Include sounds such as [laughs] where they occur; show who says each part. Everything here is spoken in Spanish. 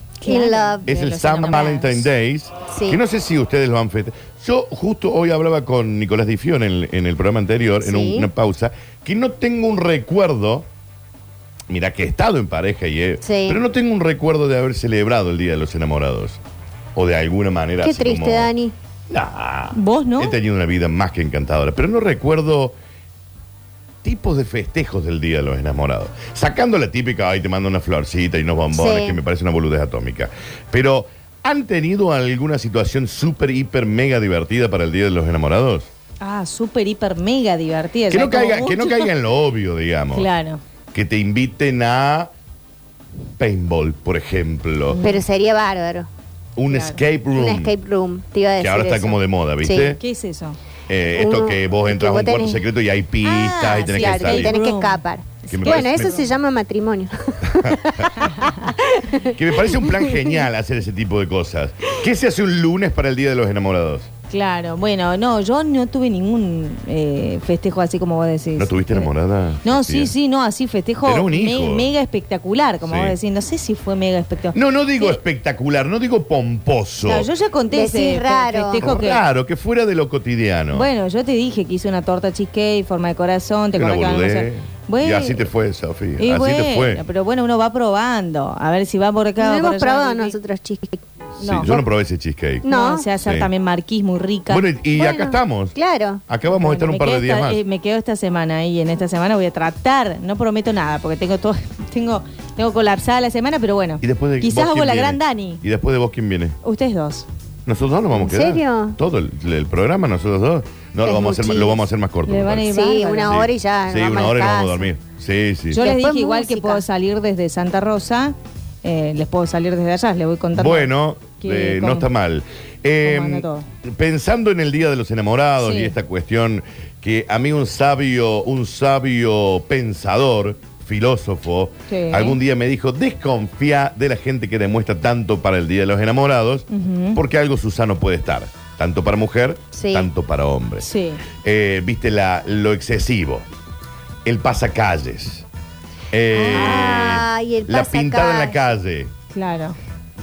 Speaker 1: In love.
Speaker 2: Es
Speaker 3: De
Speaker 2: el
Speaker 3: los
Speaker 2: San
Speaker 3: enamorados.
Speaker 2: Valentine Days.
Speaker 1: Sí.
Speaker 2: Que no sé si ustedes lo han festejado. Yo justo hoy hablaba con Nicolás Difión en, en el programa anterior, en
Speaker 1: Sí.
Speaker 2: un- una pausa, que no tengo un recuerdo. Mira que he estado en pareja y he-
Speaker 1: Sí.
Speaker 2: pero no tengo un recuerdo de haber celebrado el Día de los Enamorados. O de alguna manera.
Speaker 1: Qué
Speaker 2: así
Speaker 1: triste,
Speaker 2: como-
Speaker 1: Dani.
Speaker 2: Nah.
Speaker 3: ¿Vos no?
Speaker 2: Este- He tenido una vida más que encantadora, pero no recuerdo tipos de festejos del Día de los Enamorados. Sacando la típica, ay, te mando una florcita y unos bombones,
Speaker 1: Sí.
Speaker 2: que me parece una boludez atómica. Pero, ¿han tenido alguna situación súper, hiper, mega divertida para el Día de los Enamorados?
Speaker 3: Ah, súper, hiper, mega divertida.
Speaker 2: Que
Speaker 3: Ya
Speaker 2: no,
Speaker 3: como
Speaker 2: caiga, que no
Speaker 3: mucho.
Speaker 2: caiga en lo obvio, digamos.
Speaker 3: Claro.
Speaker 2: Que te inviten a paintball, por ejemplo.
Speaker 1: Pero sería bárbaro.
Speaker 2: un
Speaker 3: claro.
Speaker 2: escape room.
Speaker 1: Un escape room, te iba a
Speaker 2: Que
Speaker 1: decir.
Speaker 2: ahora está
Speaker 1: eso.
Speaker 2: como de moda, ¿viste?
Speaker 3: ¿Qué es eso?
Speaker 2: Eh, esto
Speaker 1: Uno-
Speaker 2: que vos
Speaker 1: que
Speaker 2: entras a un
Speaker 1: vos
Speaker 2: cuarto
Speaker 1: tenés-
Speaker 2: secreto y hay pistas
Speaker 3: Ah,
Speaker 2: y tenés
Speaker 1: Sí,
Speaker 2: que
Speaker 1: claro, que
Speaker 2: salir.
Speaker 3: tenés
Speaker 1: tenés que escapar.
Speaker 2: Que me
Speaker 1: Bueno,
Speaker 2: parece-
Speaker 1: eso se llama matrimonio.
Speaker 2: Que me parece un
Speaker 3: [laughs]
Speaker 2: plan genial hacer ese tipo de cosas. ¿Qué se hace un lunes para el Día de los Enamorados?
Speaker 3: Claro, bueno, no, yo no tuve ningún eh, festejo así como vos decís.
Speaker 2: ¿No tuviste
Speaker 3: Eh,
Speaker 2: enamorada?
Speaker 3: No,
Speaker 2: Sofía?
Speaker 3: sí, sí, no, así festejo
Speaker 2: Tenés un
Speaker 3: me-
Speaker 2: hijo.
Speaker 3: mega espectacular, como
Speaker 2: Sí.
Speaker 3: vos decís. No sé si fue mega espectacular.
Speaker 2: No, no digo
Speaker 3: Sí.
Speaker 2: espectacular, no digo pomposo.
Speaker 3: Claro, Eh, yo ya conté
Speaker 1: Decís
Speaker 3: ese fe-
Speaker 1: raro.
Speaker 3: festejo que.
Speaker 2: Claro, que fuera de lo cotidiano.
Speaker 3: Bueno, yo te dije que hice una torta cheesecake, forma de corazón, te
Speaker 2: Una
Speaker 3: acordás que
Speaker 2: boludez.
Speaker 3: hablamos-
Speaker 2: Y
Speaker 3: Bueno,
Speaker 2: así te fue, Sofía.
Speaker 3: y
Speaker 2: así
Speaker 3: bueno,
Speaker 2: te fue.
Speaker 3: Pero bueno, uno va probando. A ver si va por
Speaker 1: [laughs] No
Speaker 3: acá. o por
Speaker 1: hemos
Speaker 3: allá.
Speaker 1: probado nosotros, chicos.
Speaker 2: Sí,
Speaker 3: no.
Speaker 2: yo no probé ese cheesecake.
Speaker 1: No.
Speaker 3: No, se hace
Speaker 2: Sí.
Speaker 3: también marquís muy rica.
Speaker 2: Bueno, y, y acá estamos.
Speaker 1: Claro.
Speaker 2: Acá vamos a estar
Speaker 3: Bueno,
Speaker 2: un
Speaker 3: me
Speaker 2: par de
Speaker 3: quedo
Speaker 2: días
Speaker 3: esta-
Speaker 2: más.
Speaker 3: eh, me quedo esta semana y en esta semana voy a tratar, no prometo nada, porque tengo todo, [laughs] tengo, tengo colapsada la semana, pero bueno.
Speaker 2: Y después de vos,
Speaker 3: quizás hago
Speaker 2: ¿quién
Speaker 3: la
Speaker 2: viene?
Speaker 3: gran Dani.
Speaker 2: ¿Y después de vos quién viene?
Speaker 3: Ustedes dos.
Speaker 2: Nosotros dos nos vamos a
Speaker 1: ¿En
Speaker 2: quedar.
Speaker 1: serio?
Speaker 2: Todo el, el programa, nosotros dos. No, lo
Speaker 1: Es
Speaker 2: vamos, a hacer, más-
Speaker 1: muchísimo.
Speaker 2: lo vamos a hacer más corto.
Speaker 3: Le
Speaker 2: me
Speaker 3: van a
Speaker 2: parece.
Speaker 3: ir-
Speaker 1: Sí,
Speaker 3: bárbaro.
Speaker 1: una
Speaker 2: Sí.
Speaker 1: hora y ya. nos
Speaker 2: Sí,
Speaker 1: vamos
Speaker 2: una
Speaker 1: la
Speaker 2: hora y nos vamos a
Speaker 1: casa.
Speaker 2: dormir. Sí, sí.
Speaker 3: Yo les dije
Speaker 1: Después
Speaker 3: igual que
Speaker 1: música.
Speaker 3: puedo salir desde Santa Rosa, eh, les puedo salir desde allá, les voy contando.
Speaker 2: Bueno,
Speaker 3: que
Speaker 2: eh,
Speaker 3: cómo-
Speaker 2: no está mal. Eh,
Speaker 3: anda todo.
Speaker 2: pensando en el Día de los Enamorados
Speaker 3: Sí.
Speaker 2: y esta cuestión que a mí un sabio, un sabio pensador, filósofo,
Speaker 3: Sí.
Speaker 2: algún día me dijo, desconfía de la gente que demuestra tanto para el Día de los Enamorados, porque algo susano puede estar, tanto para mujer,
Speaker 1: Sí.
Speaker 2: tanto para hombre.
Speaker 3: Sí.
Speaker 2: Eh, viste la, lo excesivo, el pasacalles, eh,
Speaker 1: Ay, el
Speaker 2: la pintada en la calle.
Speaker 3: Claro.